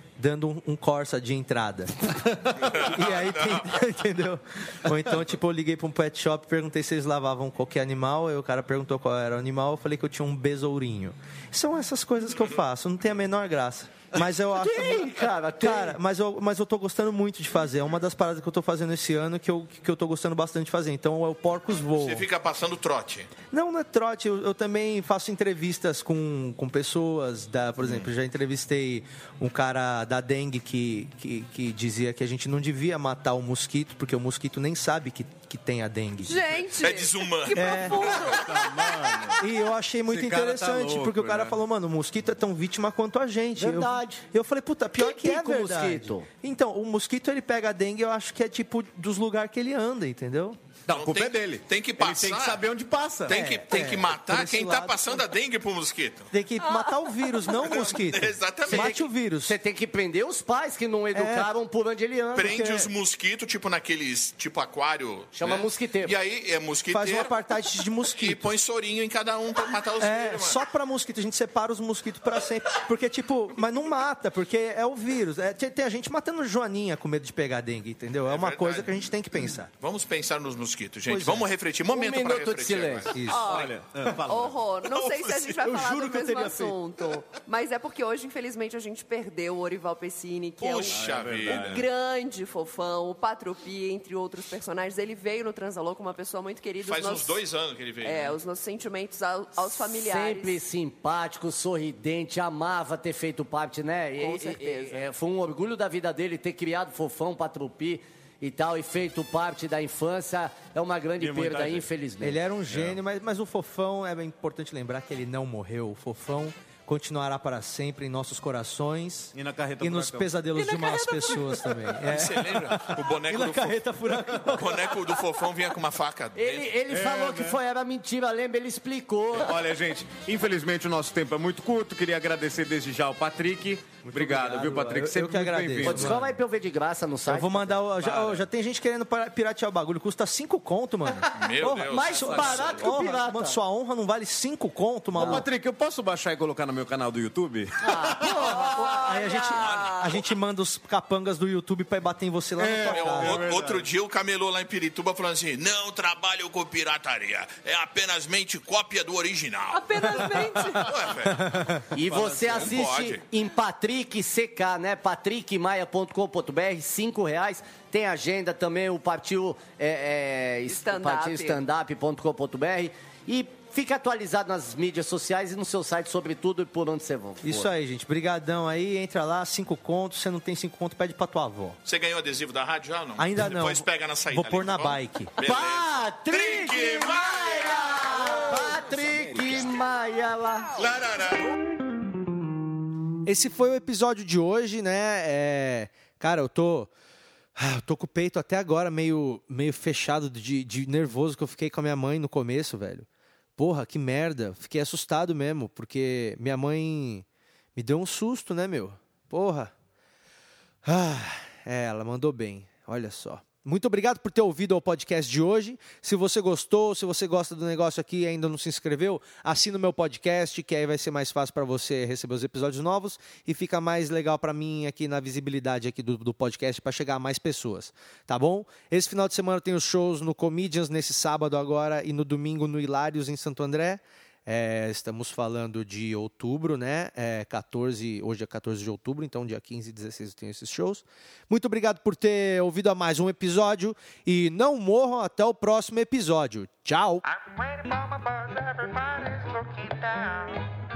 dando um, um Corsa de entrada. e aí, tem- entendeu? Ou então, tipo, eu liguei pra um pet shop, perguntei se eles lavavam qualquer animal. Aí o cara perguntou qual era o animal. Eu falei que eu tinha um besourinho. São essas coisas que eu faço, não tem a menor graça. Mas eu acho. Tem, cara, tem. Cara, mas eu, mas eu tô gostando muito de fazer. É uma das paradas que eu tô fazendo esse ano que eu, que eu tô gostando bastante de fazer. Então é o Porcos Voam. Você fica passando trote. Não, não é trote. Eu, eu também faço entrevistas com, com pessoas. Da, por exemplo, já entrevistei um cara da dengue que, que, que dizia que a gente não devia matar o mosquito, porque o mosquito nem sabe que, que tem a dengue. Gente! É desumano. Que profundo! É, E eu achei muito Esse cara tá interessante, louco, porque o cara né? falou, mano, o mosquito é tão vítima quanto a gente. Eu- Verdade. Eu, falei, puta, pior que Quem é pica o verdade. mosquito? Então, o mosquito, ele pega a dengue, eu acho que é tipo dos lugares que ele anda, entendeu? Não, a culpa Tem- é dele. tem que Ele passar. tem que saber onde passa. Tem que, tem é, que por matar esse quem tá lado- passando a dengue pro mosquito. Tem que matar o vírus, não o mosquito. Exatamente. Mate o vírus. Você tem que prender os pais que É. não educaram por onde ele anda. Prende porque- os mosquitos, tipo naqueles, tipo aquário. Chama mosquiteiro. E aí é Faz mosquiteiro um apartheid de e mosquito. põe sorinho em cada um pra matar os É, filhos, só pra mosquito. A gente separa os mosquitos pra sempre. Porque, tipo, mas não mata, porque é o vírus. É, tem, tem a gente matando joaninha com medo de pegar dengue, entendeu? É, uma verdade. coisa que a gente tem que pensar. Vamos pensar nos mosquito, gente. Pois é. Vamos refletir. Um Momento para minuto de refletir. agora. silêncio. Isso. Olha, ah, Horror. Não sei se a gente vai Eu falar juro do que eu mesmo teria feito. assunto. Mas é porque hoje, infelizmente, a gente perdeu o Orival Pessini, que Puxa é verdade. vida. é o grande fofão, o Patropi, entre outros personagens. Ele veio no Transalô com uma pessoa muito querida. os Faz nossos- uns dois anos que ele veio. É, né? os nossos sentimentos ao- aos familiares. Sempre simpático, sorridente, amava ter feito parte, né? E- Com e- certeza. e- é, foi um orgulho da vida dele ter criado Fofão, Patrupi e tal, e feito parte da infância. É uma grande De muita perda, gente. infelizmente. Ele era um gênio, mas, mas o Fofão, é importante lembrar que ele não morreu. O Fofão continuará para sempre em nossos corações. E na carreta E nos furacão. pesadelos de más pessoas também. É. Você lembra? O boneco, do fo- furacão. o boneco do fofão vinha com uma faca Ele, dentro. ele falou né? que foi, era mentira, lembra? Ele explicou. Olha, gente, infelizmente o nosso tempo é muito curto. Queria agradecer desde já ao Patrick. Obrigado, obrigado. viu, Patrick? Eu- Sempre eu que muito agradeço. Pô, bem-vindo. descola aí pra eu ver de graça no site. Eu vou mandar. o- já, Para. ó, já tem gente querendo para- piratear o bagulho. Custa cinco conto, mano. Meu Porra, Deus. mais Nossa, barato que o Porra, pirata. Mano, sua honra não vale cinco conto, Ô, maluco. Patrick, eu posso baixar e colocar no meu canal do YouTube? Aí a gente, a gente manda os capangas do YouTube pra ir bater em você lá na É, tua cara. o- outro dia o camelô lá em Pirituba falando assim: não trabalho com pirataria, é apenas mente cópia do original. Apenas mente. Ué, velho, E você assim, não assiste pode. em Patrick CK, né? patrickmaia.com.br, cinco reais. Tem agenda também, o partiu é, é, Stand-up. standup.com.br. E fica atualizado nas mídias sociais e no seu site, sobretudo, e por onde você vai. um- Isso aí, gente. Brigadão aí. Entra lá, cinco conto. Se não tem cinco conto, pede pra tua avó. Você ganhou adesivo da rádio já ou não? Ainda não. Depois pega na saída. Vou ali, pôr tá na bom? bike. Beleza. Patrick Patrick Maia! Patrick Maia lá. Larará. Esse foi o episódio de hoje, né? É, Cara, eu tô. ah, Eu tô com o peito até agora meio, meio fechado de, de nervoso que eu fiquei com a minha mãe no começo, velho. Porra, que merda. Fiquei assustado mesmo, porque minha mãe me deu um susto, né, meu? Porra. Ah, é, ela mandou bem. Olha só. Muito obrigado por ter ouvido o podcast de hoje. Se você gostou, se você gosta do negócio aqui e ainda não se inscreveu, assina o meu podcast, que aí vai ser mais fácil para você receber os episódios novos e fica mais legal para mim aqui na visibilidade aqui do, do podcast para chegar a mais pessoas, tá bom? Esse final de semana tem os shows no Comedians nesse sábado agora e no domingo no Hilários em Santo André. É, estamos falando de outubro, né? É, 14, hoje é 14 de outubro, então dia 15 e 16 eu tenho esses shows. Muito obrigado por ter ouvido a mais um episódio e não morram até o próximo episódio. Tchau! I'm waiting for my bus, everybody's looking down.